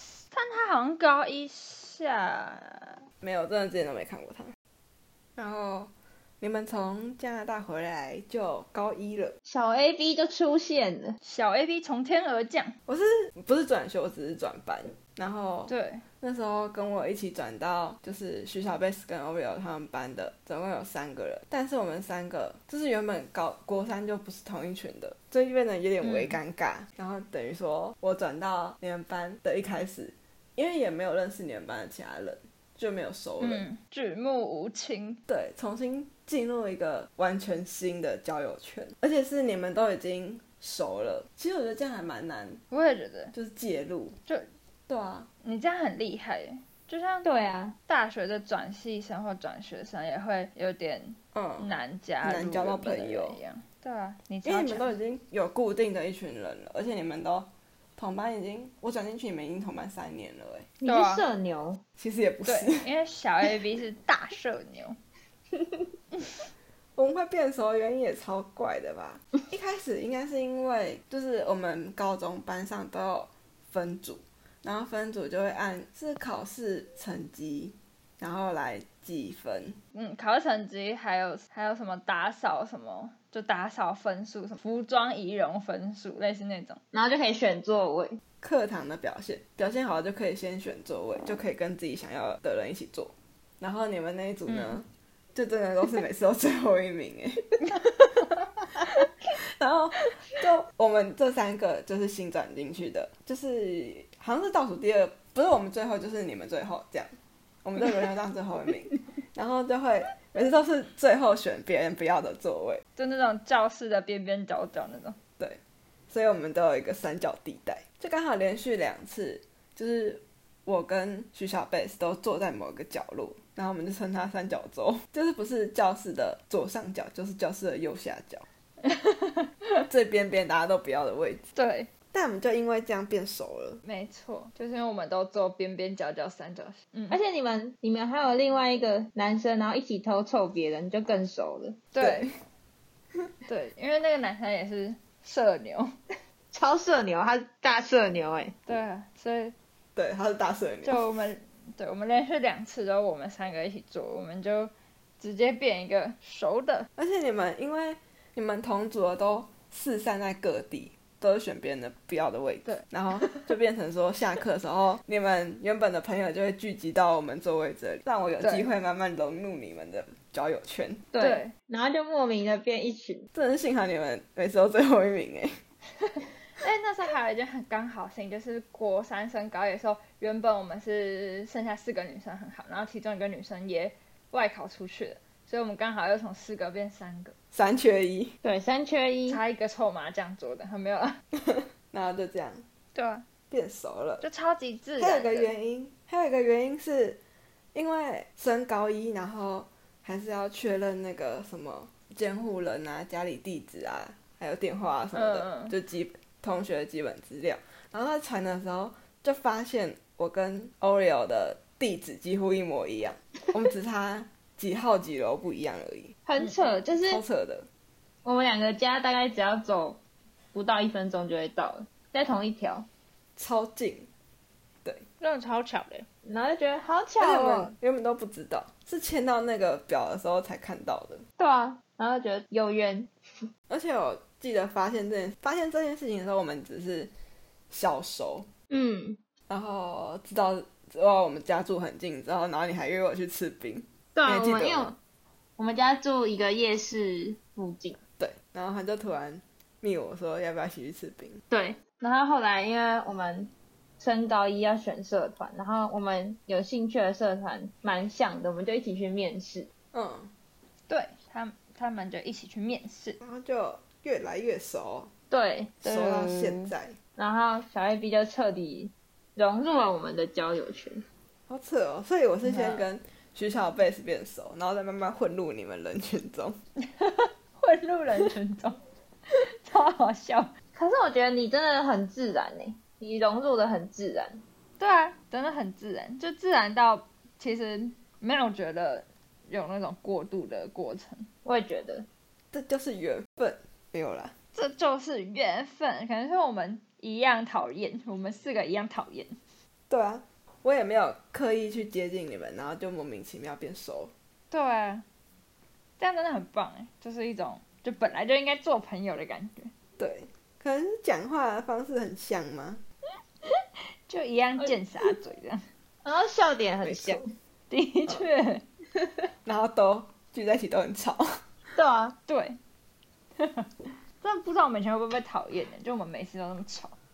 但他好像高一下，没有，真的之前都没看过他。然后你们从加拿大回来就高一了，小 A B 就出现了，小 A B 从天而降。我是不是转学？我只是转班。然后对，那时候跟我一起转到就是徐小贝嗯斯跟 Oreo 他们班的，总共有三个人，但是我们三个就是原本高国三就不是同一群的，所以变得有点微尴尬。然后等于说我转到你们班的一开始，因为也没有认识你们班的其他人，就没有熟人，嗯，举目无亲。对，重新进入一个完全新的交友圈，而且是你们都已经熟了。其实我觉得这样还蛮难，我也觉得就是介入，就对啊，你这样很厉害耶，就像对啊，大学的转系生或转学生也会有点嗯，难加难入交到原本的朋友人一样。对啊，你因为超你们都强已经有固定的一群人了，而且你们都同班已经，我转进去你们已经同班三年了，哎，你对啊是社牛，其实也不是，对，因为小 A B 是大社牛。 我们会变熟的原因也超怪的吧？一开始应该是因为就是我们高中班上都有分组，然后分组就会按是考试成绩，然后来计分，嗯，考试成绩还有还有什么打扫什么，就打扫分数，什么服装仪容分数，类似那种。然后就可以选座位。课堂的表现，表现好就可以先选座位，就可以跟自己想要的人一起坐。然后你们那一组呢，就真的都是每次都最后一名哎、欸 然后就我们这三个就是新转进去的，就是好像是倒数第二，不是我们最后就是你们最后这样，我们就轮流当最后一名，然后就会每次都是最后选别人不要的座位，就那种教室的边边角角那种。所以我们都有一个三角地带，就刚好连续两次，就是我跟徐小贝斯都坐在某个角落，然后我们就称它三角洲， 就是不是教室的左上角，就是教室的右下角，最边边大家都不要的位置。对，但我们就因为这样变熟了，没错，就是因为我们都坐边边角角三角形。嗯，哎而且你们你们还有另外一个男生，然后一起偷臭别人，就更熟了，对，对，因为那个男生也是社牛，超社牛，他是大社牛哎、对啊，所以对，他是大水牛就，我们对我们连续两次都我们三个一起做，我们就直接变一个熟的。而且你们因为你们同组的都四散在各地，都是选别人的不要的位置，对然后就变成说下课的时候，你们原本的朋友就会聚集到我们座位这里，让我有对机会慢慢融入你们的交友圈。对，然后就莫名的变一群，真的是幸好你们每次都最后一名哎，哎，那时候还有一件很刚好的事情，就是国三升高一的时候，原本我们是剩下四个女生很好，然后其中一个女生也外考出去了，所以我们刚好又从四个变三个，三缺一，对，三缺嗯一，差一个臭麻将桌的，很没有啊。然后就这样对啊，变熟了。就超级自还有一然个的。原因，还有一个原因是因为升高一，然后还是要确认那个什么监护人啊、家里地址啊，还有电话啊什么的，嗯嗯就基本同学的基本资料。然后在传的时候，就发现我跟 Oreo 的地址几乎一模一 样，我们只差几号几楼不一样而已，很扯，就是超扯的。我们两个家大概只要走不到一分钟就会到了，在同一条，超近，那种超巧的，然后就觉得好而且巧我哦们，原本都不知道，是签到那个表的时候才看到的。对啊，然后觉得有缘，而且我记得发现这件发现这件事情的时候，我们只是小熟，嗯，然后知道知道我们家住很近之后，然后你还约我去吃冰，对你还啊，我记得们因为吗我们家住一个夜市附近，对，然后他就突然密我说要不要一起去吃冰，对，然后后来因为我们升高一要选社团，然后我们有兴趣的社团蛮像的，我们就一起去面试，嗯，对他们他们就一起去面试，然后就越来越熟，对，熟到现在，然后小 A B 就彻底融入了我们的交友圈，好扯哦。所以我是先嗯跟徐小贝斯变熟，然后再慢慢混入你们人群中。混入人群 中，超好笑。可是我觉得你真的很自然呢、你融入的很自然，对啊，真的很自然，就自然到其实没有觉得有那种过度的过程，我也觉得，这就是缘分，没有啦。这就是缘分。可能是我们一样讨厌，我们四个一样讨厌。对啊，我也没有刻意去接近你们，然后就莫名其妙变熟了。对啊，这样真的很棒哎，就是一种就本来就应该做朋友的感觉，对，可能是讲话的方式很像吗？就一样呃贱傻嘴这样。然后笑点很没像错，的确，然后都聚在一起都很吵。对啊，对， 真的不知道我们以前会不会被讨厌呢？就我们每次都那么吵。